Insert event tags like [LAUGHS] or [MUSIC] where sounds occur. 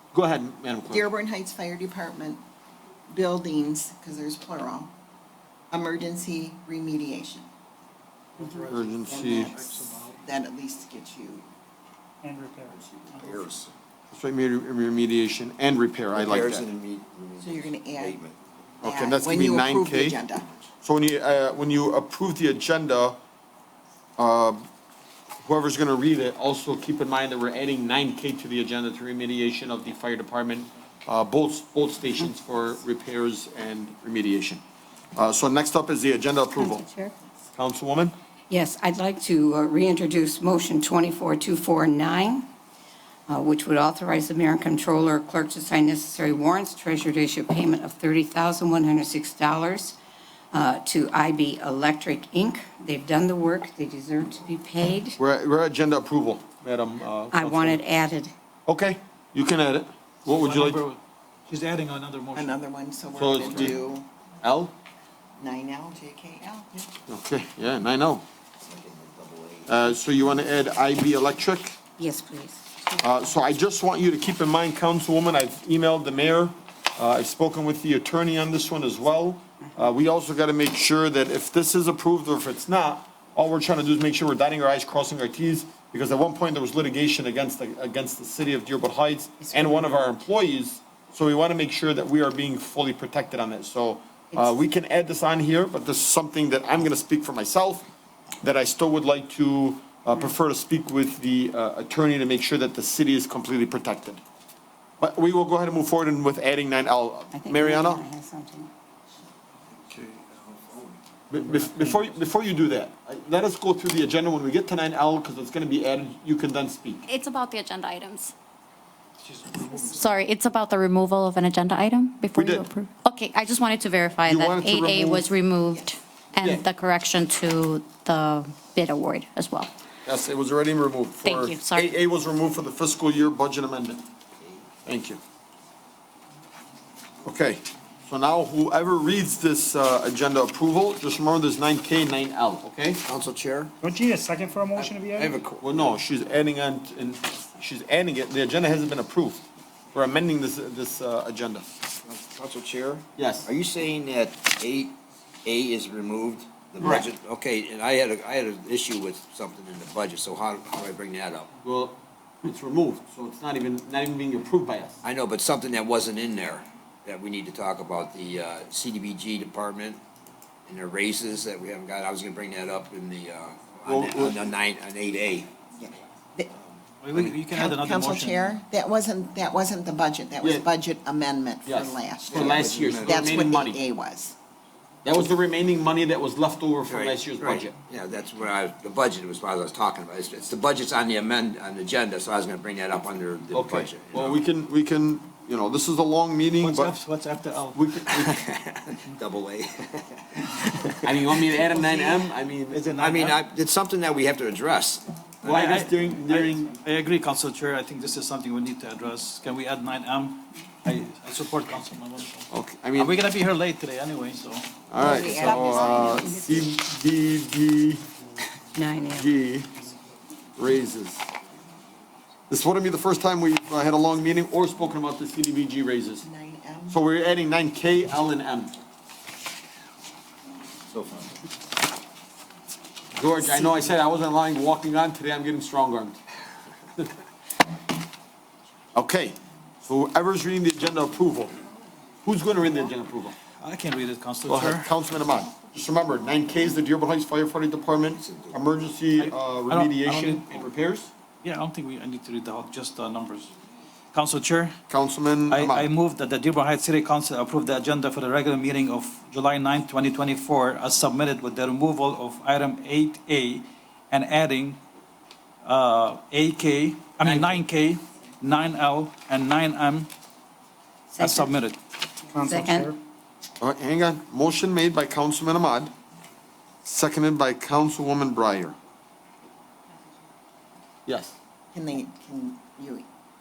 Go ahead, Madam Clerk. Dearborn Heights Fire Department buildings, because there's plural, emergency remediation. Emergency, And that's, that at least gets you, And repairs. Repairs. that's right, remedi- remediation and repair, I like Repairs that. and imme- so you're gonna add abatement. Okay, that that's gonna when be you nine approve the K. agenda. So when you, uh, when you approve the agenda, uh, whoever's gonna read it, also keep in mind that we're adding nine K to the agenda to remediation of the fire department, uh, both, both stations for repairs and remediation. Uh, so next up is the agenda approval. Council Chair? Councilwoman? Yes, I'd like to uh, reintroduce Motion 24249, uh, which would authorize the mayor and controller clerk to sign necessary warrants, treasurer to issue payment of $30,106 uh, to IB Electric, Inc. They've done the work, they deserve to be paid. We're, at- we're at agenda approval, Madam, uh. I want it added. Councilwoman. Okay, you can add it. What would you like? She's adding another motion. Another one, so we're So it's gonna the- do L? nine L, JKL. yeah. Okay, yeah, nine oh. Uh, so you wanna add IB Electric? Yes, please. Uh, So I just want you to keep in mind, Councilwoman, I've emailed the mayor, uh, I've spoken with the attorney on this one as well. Uh, We also got to make sure that if this is approved or if it's not, all we're trying to do is make sure we're dotting our i's, crossing our t's, because at one point there was litigation against, the- against the city of Dearborn Heights and one of our employees, so we want to make sure that we are being fully protected on it. So uh, we can add this on here, but this is something that I'm going to speak for myself that I still would like to uh, prefer to speak with the uh, attorney to make sure that the city is completely protected. But we will go ahead and move forward and with adding 9L. I think Mariana, Mariana has something. be- be- before, you- before you do that, I- let us go through the agenda when we get to 9L, because it's going to be added, you can then speak. It's about the agenda items. Sorry, it's about the removal of an agenda item before We you did. approve? Okay, I just wanted to verify You that wanted to 8A remove- was removed Yeah. and the correction to the bid award as well. Yes, it was already removed. for- Thank you, sorry. 8A was removed for the fiscal year budget amendment. Thank you. Okay, so now whoever reads this uh, agenda approval, just remember there's 9K, 9L, okay? Council Chair? Don't you need a second for a motion to be I have added? a, qu- Well, no, she's adding on, t- and she's adding it, the agenda hasn't been approved. We're amending this, this, uh, agenda. Council Chair? Yes. Are you saying that eight A is removed? The Correct. budget, okay, and I had a, I had an issue with something in the budget, so how, how do I bring that up? Well, it's removed, so it's not even, not even being approved by us. I know, but something that wasn't in there that we need to talk about, the uh, CDBG department and their raises that we haven't got, I was gonna bring that up in the, uh, Well, on the- well- on the nine, on eight A. Wait, wait, You can add another Council motion. Chair, that wasn't, that wasn't the budget, that was Yeah. budget amendment for Yes, last For year. last year's, the That's remaining what money. eight A was. That was the remaining money that was left over from Right, last year's right. budget. Yeah, that's what I, the budget was what I was talking about. It's, it's the budget's on the amend, on the agenda, so I was gonna bring that up under the Okay, budget. you well, know, we can, we can, you know, this is a long meeting, What's but after, what's after L? we, can- we- Double A. I mean, you want me to add a nine M? I mean, Is it not I mean, done? I, it's something that we have to address. well, I guess during, during, I agree, Council Chair, I think this is something we need to address. Can we add nine M? I, I support Councilman Wilson. okay, I And we're mean, gonna be here late today anyway, so. all right, We so, add this uh, item. CDBG. 9 a.m. G raises. This wouldn't be the first time we've uh, had a long meeting or spoken about the CDBG raises. Nine M. So we're adding nine K, L, and M. So far. George, I know I said I wasn't lying, walking on, today I'm getting strong-armed. [LAUGHS] Okay, so whoever's reading the agenda approval, who's going to read the agenda approval? I can read it, Council Go Chair. ahead, Councilman Ahmad. Just remember, nine K is the Dearborn Heights Firefighting Department, emergency uh, I don't need- remediation and repairs. Yeah, I don't think we, I need to read the whole, just the numbers. Council Chair, Councilman I, I Ahmad. move that the Dearborn Heights City Council approve the agenda for the regular meeting of July 9, twenty twenty-four, as submitted with the removal of item eight A and adding, uh, AK, I mean, nine K, nine L, and nine M as Second. submitted. Council Second. Chair, All right, Uh, hang on. Motion made by Councilman Ahmad, seconded by Councilwoman Breyer. Yes. Can they, can you